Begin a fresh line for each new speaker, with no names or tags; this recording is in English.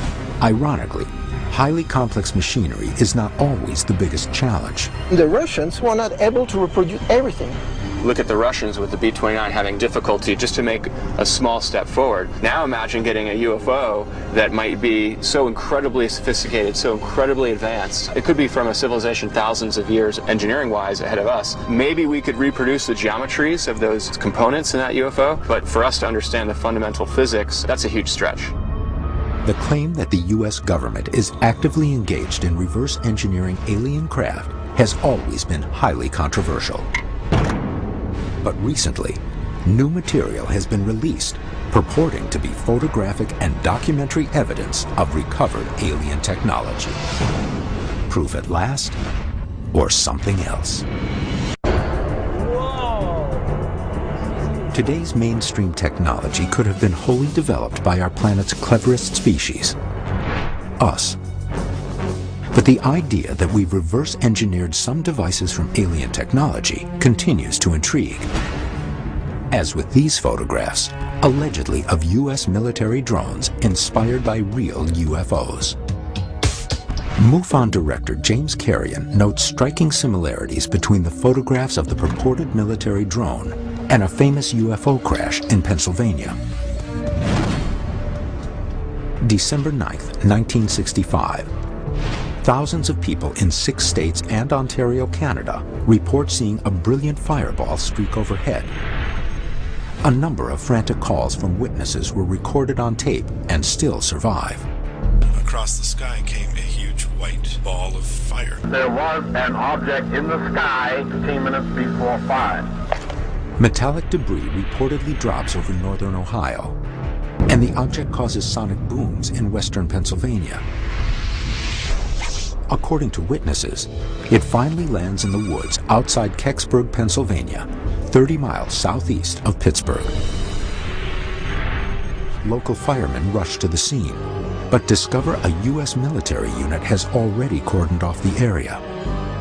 Ironically, highly complex machinery is not always the biggest challenge.
The Russians were not able to reproduce everything.
Look at the Russians with the B-29 having difficulty just to make a small step forward. Now imagine getting a UFO that might be so incredibly sophisticated, so incredibly advanced. It could be from a civilization thousands of years engineering-wise ahead of us. Maybe we could reproduce the geometries of those components in that UFO, but for us to understand the fundamental physics, that's a huge stretch.
The claim that the U.S. government is actively engaged in reverse engineering alien craft has always been highly controversial. But recently, new material has been released purporting to be photographic and documentary evidence of recovered alien technology. Proof at last, or something else? Today's mainstream technology could have been wholly developed by our planet's cleverest species, us. But the idea that we've reverse engineered some devices from alien technology continues to intrigue. As with these photographs, allegedly of U.S. military drones inspired by real UFOs. MUFON director James Carrion notes striking similarities between the photographs of the purported military drone and a famous UFO crash in Pennsylvania. December 9, 1965. Thousands of people in six states and Ontario, Canada report seeing a brilliant fireball streak overhead. A number of frantic calls from witnesses were recorded on tape and still survive.
Across the sky came a huge white ball of fire.
There was an object in the sky 15 minutes before 5.
Metallic debris reportedly drops over northern Ohio, and the object causes sonic booms in western Pennsylvania. According to witnesses, it finally lands in the woods outside Kecksburg, Pennsylvania, 30 miles southeast of Pittsburgh. Local firemen rush to the scene, but discover a U.S. military unit has already cordoned off the area.